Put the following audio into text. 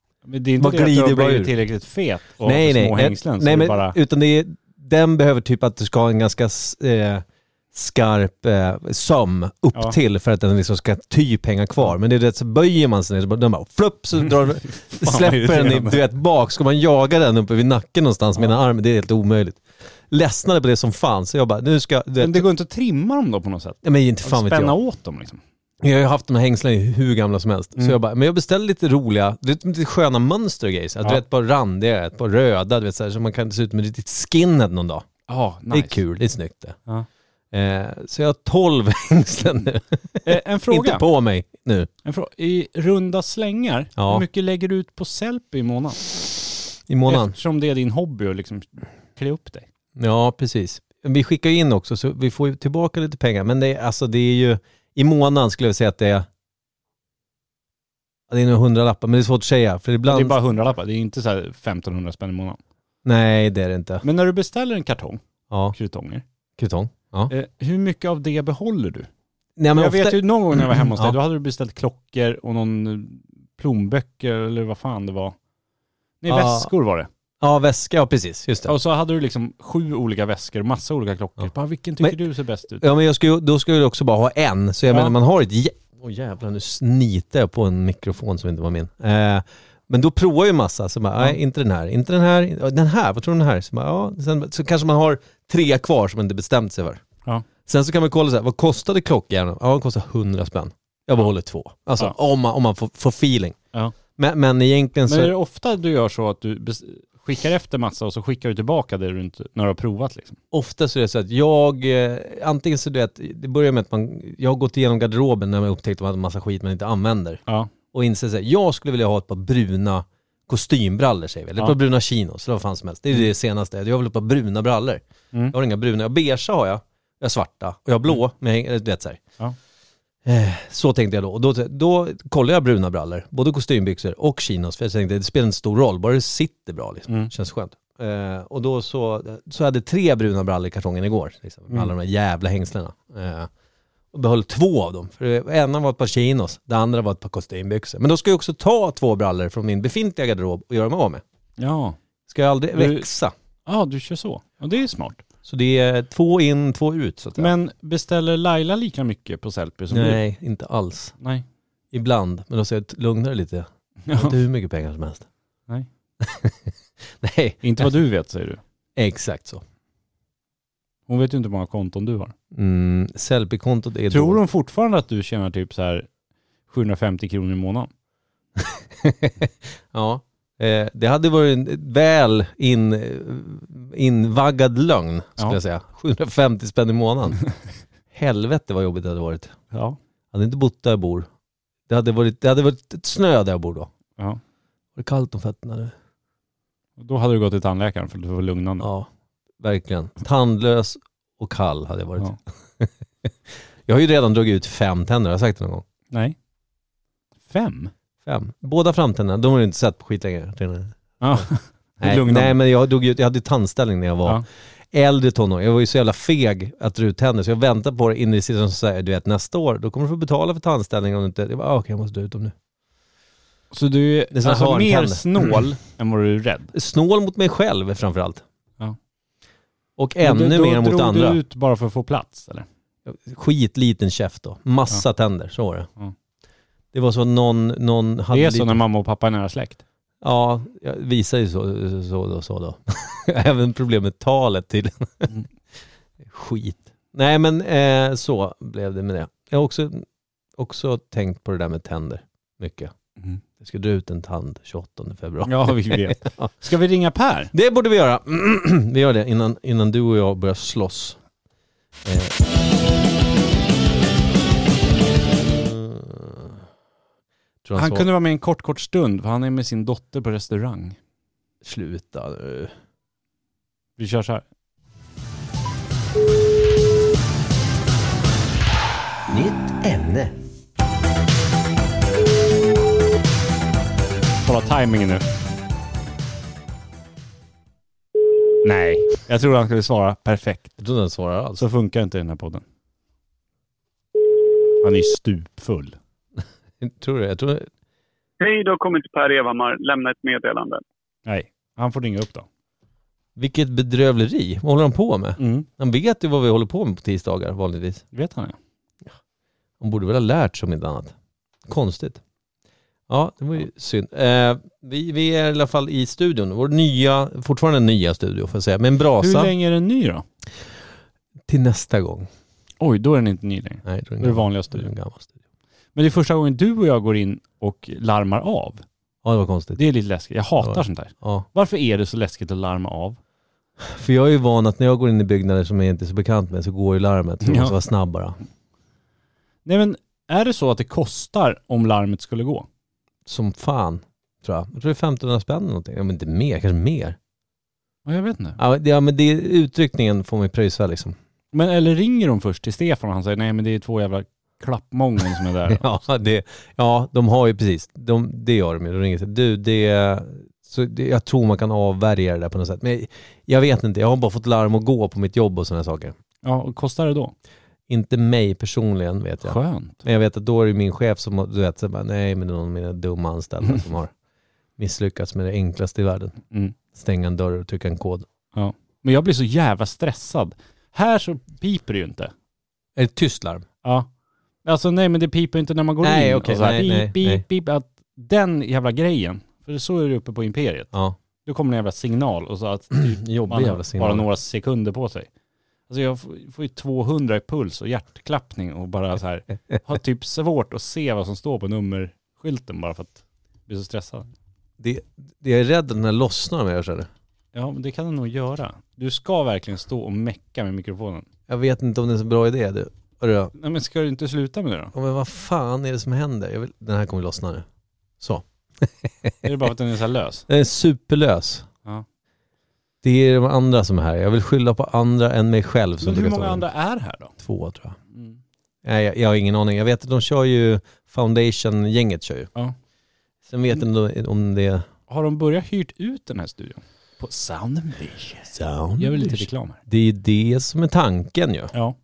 Men det är inte Vad det att glider du har bara ur. blivit tillräckligt fet och nej, har för nej. små Eh, hängslen. nej, så men, men, bara, utan det är, den behöver typ att du ska ha en ganska s- eh, skarp eh, söm upp Ja. till för att den liksom ska typ hänga kvar. Men det är det, så böjer man sig ner så bara, den bara flupp så drar, den- släpper den i, Mm. irriterande. du vet, bak. Ska man jaga den uppe vid nacken någonstans med en arm, det är helt omöjligt. Ledsnade på det som fanns. Så jag bara, nu ska... Du men vet, det går inte att trimma dem då på något sätt? Nej, men inte fan vet Spänna jag. åt dem liksom. Jag har ju haft de här hängslena i hur gamla som helst. Mm. Så jag bara, men jag beställde lite roliga, du vet, lite sköna mönster och grejer. Så att Ja. Du vet, ett par randiga, ett par röda, du vet, så, här, så man kan se ut med riktigt skinhead någon dag. Ja, nice. Det är kul, det är snyggt det. Ja. Eh, så jag har 12 hängslen nu. Eh, en Inte fråga. på mig nu. En frå I runda slängar, Ja. hur mycket lägger du ut på Sellpy i månaden? I månaden. Eftersom det är din hobby att liksom klä upp dig. Ja, precis. Vi skickar ju in också, så vi får ju tillbaka lite pengar. Men det är, alltså, det är ju, i månaden skulle jag säga att det är, Ja, det är nog hundra lappar, men det är svårt att säga. För ibland, Det är bara hundralappar, det är inte så här 1500 spänn i månaden. Nej, det är det inte. Men när du beställer en kartong Ja, krutonger, krutong. Ja. eh, hur mycket av det behåller du? Nej, men jag ofta- vet ju någon gång när jag var hemma hos dig, Ja. då hade du beställt klockor och någon eh, plånböcker eller vad fan det var. Nej, Ja. väskor var det. Ja, väska, ja precis. Just det. Och så hade du liksom sju olika väskor, massa olika klockor. Ja. Bara, vilken tycker Men- du ser bäst ut? Ja, men jag ska, ju- då ska jag ju också bara ha en. Så jag Ja. menar, man har ett... jä- Åh jävlar, nu snitar jag på en mikrofon som inte var min. Eh, men då provar jag ju massa. Så bara, nej, inte den här, inte den här, ja, den här, vad tror du den här? Så, bara, ja. Sen, så kanske man har tre kvar som man inte bestämt sig för. Ja. Sen så kan man kolla så här, vad kostade klockan? Ja, den kostar 100 spänn. Jag behåller två. Alltså Ja. om man, om man får, får feeling. Ja. Men, men egentligen så... Men är det ofta du gör så att du bes- skickar efter massa och så skickar du tillbaka det du inte, när du har provat liksom? Ofta så är det så att jag, eh, antingen så du vet, det börjar med att man, jag har gått igenom garderoben när man upptäckte att man hade massa skit man inte använder. Ja. Och inser såhär, jag skulle vilja ha ett par bruna kostymbrallor säger vi, eller ett Ja. par bruna chinos eller vad fan som helst. Det är det senaste, jag vill ha ett par bruna brallor. Mm. Jag har inga bruna, jag har beige har jag, jag har svarta och jag har blå, men jag, eller du vet såhär. Ja. Eh, Så tänkte jag då. Och då, då kollade jag bruna brallor, både kostymbyxor och chinos. För jag tänkte det spelar inte stor roll, bara det sitter bra liksom. Mm. Känns skönt. Eh, och då så, så hade jag tre bruna brallor i kartongen igår. Liksom, med Mm. alla de här jävla hängslena. Eh, och behöll två av dem. För det ena var ett par chinos, det andra var ett par kostymbyxor. Men då ska jag också ta två brallor från min befintliga garderob och göra dem av med. Ja. Ska jag aldrig Du- växa. Ja, du kör så. Ja, det är smart. Så det är två in, två ut så att säga. Men beställer Laila lika mycket på Sellpy som du? Nej, inte alls. Nej. Ibland, men då säger jag lugna dig lite. Ja. Inte hur mycket pengar som helst. Nej. Nej, Inte vad du vet säger du. exakt så. Hon vet ju inte hur många konton du har. Mm, Sellpy-kontot är Tror dåligt. hon fortfarande att du tjänar typ så här 750 kronor i månaden? ja. Eh, det hade varit en väl in, eh, invaggad lögn, skulle Ja. jag säga. 750 spänn i månaden. Helvete vad jobbigt det hade varit. Ja. Jag hade inte bott där jag bor. Det hade varit, det hade varit ett snö där jag bor då. Var ja. det kallt om fötterna Mm. nu? Då hade du gått till tandläkaren för att få lugnande. Ja, verkligen. Tandlös och kall hade jag varit. Ja. Jag har ju redan dragit ut fem tänder, har jag sagt det någon gång? Nej. Fem? Fem. Båda framtänderna, de har du inte sett på skitlänge. Ja. Nej, Lugnande. nej men jag, drog ut, jag hade tandställning när jag var Ja. äldre tonåring. Jag var ju så jävla feg att dra ut tänder så jag väntade på det in i sidan som säger du vet nästa år, då kommer du få betala för tandställning om du inte... Jag bara, ah, okej jag måste dra ut dem nu. Så du Det är är som alltså mer hartänder. snål än vad du är rädd? Snål mot mig själv framförallt. Ja. Och Men ännu du, då mer mot drog andra. du ut bara för att få plats eller? Skitliten käft då. Massa tänder, så var det. Ja. Det var så att någon, någon hade... Det är så lite- när mamma och pappa är nära släkt. Ja, jag visar ju så, så, så då. Så då. Även problem med talet tydligen. Mm. Skit. Nej men eh, så blev det med det. Jag har också, också tänkt på det där med tänder mycket. Jag ska dra ut en tand 28 februari. Ja, vi vet. Ska vi ringa Per? Det borde vi göra. vi gör det innan, innan du och jag börjar slåss. Eh. Mm. Tror Han så- kunde vara med en kort, kort stund för han är med sin dotter på restaurang. Sluta nu. Vi kör så här. Nytt ämne. Kolla timingen nu. Nej. Jag tror han skulle svara perfekt. Jag tror inte den svarar alls. Alltså, Så funkar inte den här podden. Han är stupfull. Jag tror det. Jag tror det. Hej, då kommer inte Per Evhammar. Lämna ett meddelande. Nej, han får ringa upp då. Vilket bedrövleri. Vad håller han på med? Mm. Han vet ju vad vi håller på med på tisdagar vanligtvis. Vet han det? Han borde väl ha lärt sig om inte annat. Konstigt. Ja, det var ju synd. Eh, vi, vi är i alla fall i studion. Vår nya, fortfarande nya studio får jag säga, men brasa Hur länge är den ny då? till nästa gång. Oj, då är den inte ny längre. Nej, det Det är är en den gammal, vanliga det är studion. en gammal studio. Men det är första gången du och jag går in och larmar av. Ja, det var konstigt. Det är lite läskigt. Jag hatar Ja. sånt där. Ja, Varför är det så läskigt att larma av? för jag är ju van att när jag går in i byggnader som jag inte är så bekant med så går ju larmet. Så jag Ja. måste vara snabb bara. Nej men, är det så att det kostar om larmet skulle gå? Som fan, tror jag. Jag tror det är 1500 spänn eller någonting. Ja, men inte mer, kanske mer. Ja, jag vet inte. Ja, men det- Ja, men det är utryckningen får mig pröjsa liksom. Men eller ringer de först till Stefan och han säger nej men det är två jävla klappmången som är där. Ja, det, ja, de har ju precis, de, det gör de ju. De ringer sig. Du, det, så det, jag tror man kan avvärja det där på något sätt. Men jag vet inte, jag har bara fått larm att gå på mitt jobb och sådana saker. Ja, och kostar det då? Inte mig personligen vet jag. Skönt. Men jag vet att då är det min chef som, har- du vet, så bara, nej men det är någon av mina dumma anställda som har misslyckats med det enklaste i världen. Mm. Stänga en dörr och trycka en kod. Men jag blir så jävla stressad. Här så piper det ju inte. Är det tyst larm? Ja. Alltså nej men det piper inte när man går Nej, in. okej, Och så här, nej, nej, pip, pip, nej. pip. Att den jävla grejen. För så är det uppe på Imperiet. Ja, Då kommer en jävla signal och så att typ man jobbig jävla har bara signal. några sekunder på sig. Alltså jag får får ju 200 i puls och hjärtklappning och bara så här har typ svårt att se vad som står på nummerskylten bara för att jag blir så stressad. Det, det jag är rädd att den här lossnar om jag gör så här. Ja, men det kan den nog göra. Du ska verkligen stå och mecka med mikrofonen. Jag vet inte om det är en så bra idé du. Hörru, Nej, men ska du inte sluta med det då? Ja, men vad fan är det som händer? Jag vill... Den här kommer lossna nu. Så. Är det bara för att den är så här lös? Den är superlös. Ja. Det är de andra som är här. Jag vill skylla på andra än mig själv. Som Men hur lyckas många ta den. andra är här då? Två tror jag. Mm. Nej, jag, jag har ingen aning. Jag vet att de kör ju, Foundation-gänget kör ju. Ja. Sen vet jag inte om det är... Har de börjat hyrt ut den här studion? På Sound and Vision. Sound. Gör vi lite reklam här? Det är det som är tanken ju. Ja.